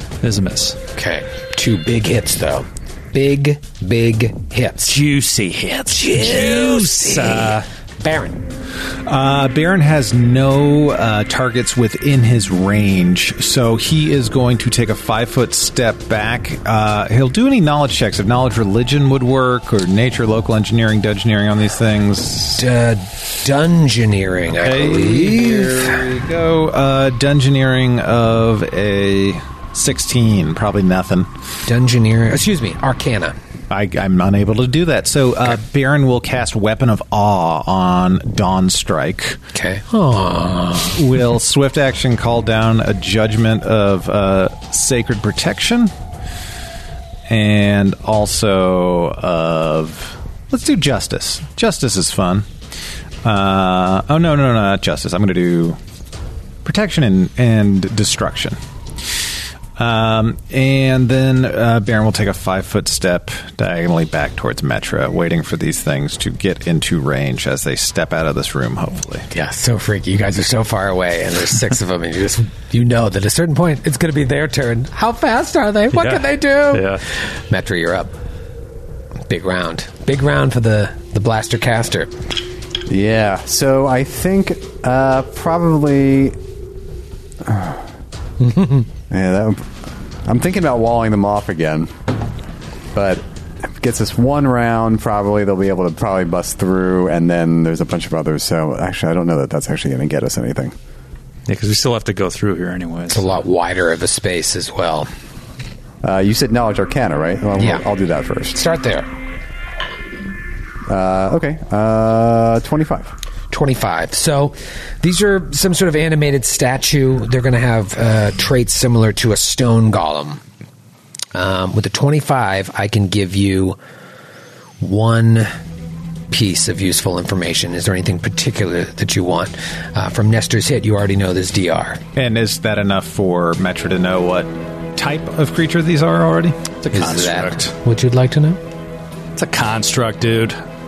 is a miss. Okay. Two big hits, though. Big, big hits. Juicy hits. Juicy. Baron. Uh, Baron has no uh, targets within his range, so he is going to take a five foot step back. Uh, he'll do any knowledge checks. If knowledge religion would work, or nature, local engineering, dungeoneering on these things. Uh, dungeoneering, I Okay, believe. here we go. Uh, dungeoneering of a 16. Probably nothing. Dungeoneering. Excuse me. Arcana. I, I'm unable to do that. So uh, Baron will cast Weapon of Awe on Dawn Strike. Okay. Aww. will swift action call down a judgment of uh, sacred protection and also of let's do justice. Justice is fun. Uh, oh no, no, no, not justice. I'm going to do protection and, and destruction. Um, and then uh, Baron will take a five foot step diagonally back towards Metra, waiting for these things to get into range as they step out of this room. Hopefully, Yeah, so freaky. You guys are so far away, and there's six of them, and you just you know that at a certain point it's going to be their turn. How fast are they? What Yeah. can they do? Yeah. Metro, you're up. Big round, big round for the the blaster caster. Yeah. So I think uh, probably. yeah, that. would- I'm thinking about walling them off again, but if it gets us one round. Probably they'll be able to probably bust through, and then there's a bunch of others. So actually, I don't know that that's actually going to get us anything. because we still have to go through here anyways. It's a lot wider of a space as well. Uh, you said knowledge arcana, right? Well, Yeah. I'll do that first. Start there. Uh, okay. Uh, Twenty-five. 25. So these are some sort of animated statue. They're going to have uh, traits similar to a stone golem. Um, with a 25, I can give you one piece of useful information. Is there anything particular that you want? Uh, from Nestor's Hit, you already know this DR. and is that enough for Metra to know what type of creature these are already? It's a Is construct. that what you'd like to know? It's a construct, dude.